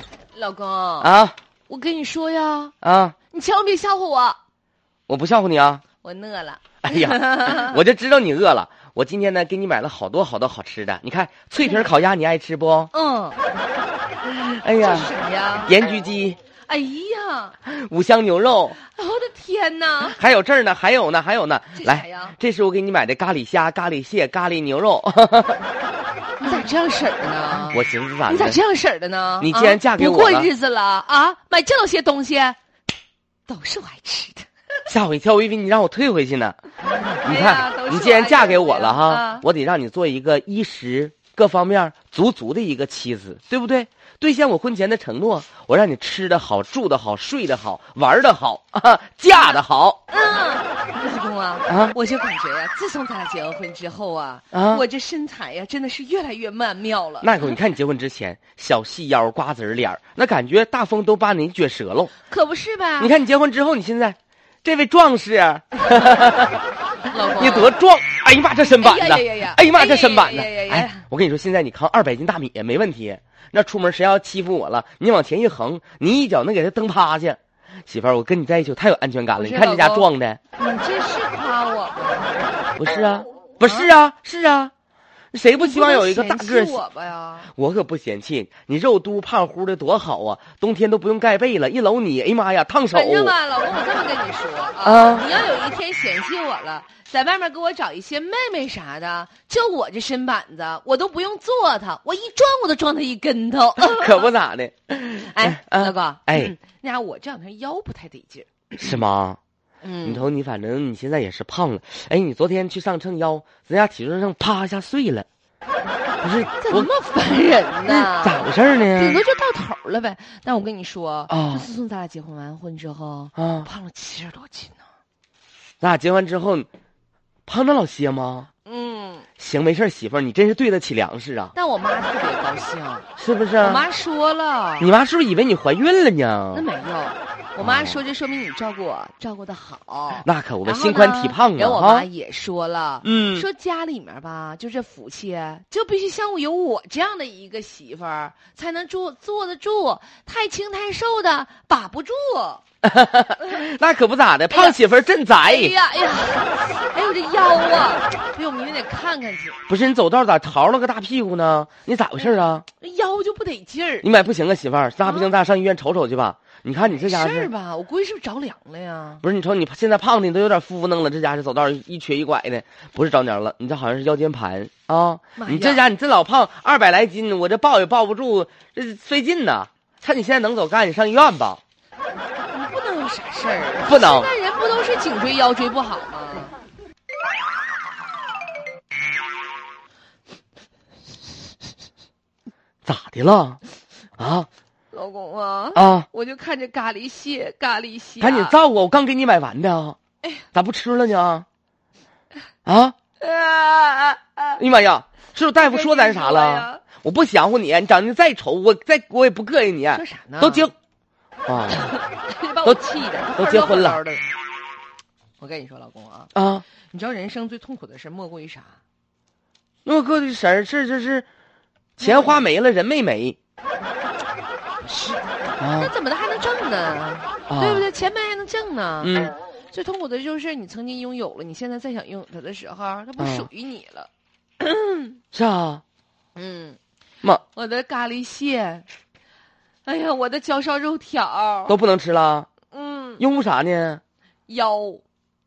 老公，啊我跟你说呀，啊，你千万别吓唬我，我不吓唬你啊！我饿了。哎呀，我就知道你饿了。我今天呢，给你买了好多好多好吃的。你看，脆皮烤鸭你爱吃不？嗯，哎这呀，什么呀？盐焗鸡、哎呀，五香牛肉，我的天哪！还有这儿呢，还有呢，还有呢。这啥来呀，这是我给你买的咖喱虾、咖喱蟹、咖喱牛肉。 你咋这样式儿的呢？我寻思咋你咋的？这样式儿的呢？你既然嫁给我啊不了过日子了啊，买这些东西都是我爱吃的。吓我一跳，我以为你让我退回去呢。 你哎呀看都，是你既然我爱嫁人给我了啊哈，我得让你做一个衣食各方面足足的一个妻子，对不对？兑现我婚前的承诺，我让你吃的好、住的好、睡的好、玩的好、 啊、嫁的好。嗯，老公啊，啊我就感觉呀、自从咱俩结完婚之后啊，啊我这身材呀、真的是越来越曼妙了。那可你看你结婚之前，小细腰、瓜子儿脸儿那感觉大风都把你撅折喽。可不是呗？你看你结婚之后，你现在，这位壮士啊，看，老公，你多壮！哎呀妈，这身板子哎呀呀呀呀！哎呀妈，这身板子！哎呀呀呀呀呀哎，我跟你说，现在你扛二百斤大米也没问题。那出门谁要欺负我了，你往前一横，你一脚能给他蹬趴下。媳妇儿，我跟你在一起我太有安全感了。不是你看你家老公壮的，你这是夸我吗？不是啊，不是啊，是啊，谁不希望有一个大你不个能儿嫌弃？我吧呀？我可不嫌弃你，肉嘟胖乎的多好啊！冬天都不用盖被了，一搂你，哎呀妈呀，烫手。反正吧，老公，我这么跟你说啊，啊你要有一天嫌弃我了，在外面给我找一些妹妹啥的，就我这身板子，我都不用坐它，我一撞我都撞他一跟头。可不咋的，哎，啊老公，呃哎嗯，那啥我这两天腰不太得劲儿，是吗？你嗯，瞅你，反正你现在也是胖了。哎，你昨天去上秤腰，咱家体重秤啪一下碎了，不是怎么我那么烦人呢？嗯咋回事儿顶多呢？就到头了呗。但我跟你说，啊自从咱俩结婚完婚之后，啊，胖了七十多斤呢。咱俩结完之后，胖那老些吗？嗯，行，没事儿，媳妇儿，你真是对得起粮食啊，但我妈特别高兴，是不是我啊？妈说了，你妈是不是以为你怀孕了呢那？没有，我妈说这说明你照顾我照顾的好。那可不呗，然后心宽呢体胖啊然后我妈哈。也说了，嗯说家里面吧，就这福气，就必须像我有我这样的一个媳妇儿，才能住坐得住，太轻太瘦的把不住。那可不咋的，胖媳妇儿镇哎宅。呀哎呀，哎呦我这腰啊，哎呦我明天得看看去，不是你走道咋桃了个大屁股呢？你咋回事儿啊？这腰就不得劲儿。你买不行啊，媳妇儿，那不行，咱俩上医院瞅瞅去吧。你看你这事家儿是。吧，我估计是不是着凉了呀？不是你瞅你现在胖的你都有点敷弄了，这家是走道儿一瘸一拐的，不是着凉了，你这好像是腰间盘啊！妈呀你这家你这老胖二百来斤，我这抱也抱不住，这费劲呐。趁你现在能走干，你上医院吧。你不能有啥事儿，啊不能现在人不都是颈椎腰椎不好吗？咋的了？啊老公啊，啊！我就看着咖喱蟹，咖喱蟹，赶紧照顾我，我刚给你买完的，哎咋不吃了 呢？啊！啊！啊啊哎呀妈呀！是不是大夫说咱啥赶了紧说哎呀？我不想乎你，你长得再丑，我再我也不膈应你。说啥呢？都精啊这 把我气的，都结婚了哈喽哈喽的。我跟你说，老公啊，啊！你知道人生最痛苦的事莫过于啥？那我哥的婶儿是是是，钱花没了，人没没 是，那啊怎么的还能挣呢？啊对不对？钱没还能挣呢？嗯，最痛苦的就是你曾经拥有了，你现在再想拥有它的时候，它不嗯属于你了。是啊，嗯，妈我的咖喱蟹，哎呀，我的焦烧肉条，都不能吃了，嗯用乎啥呢？腰。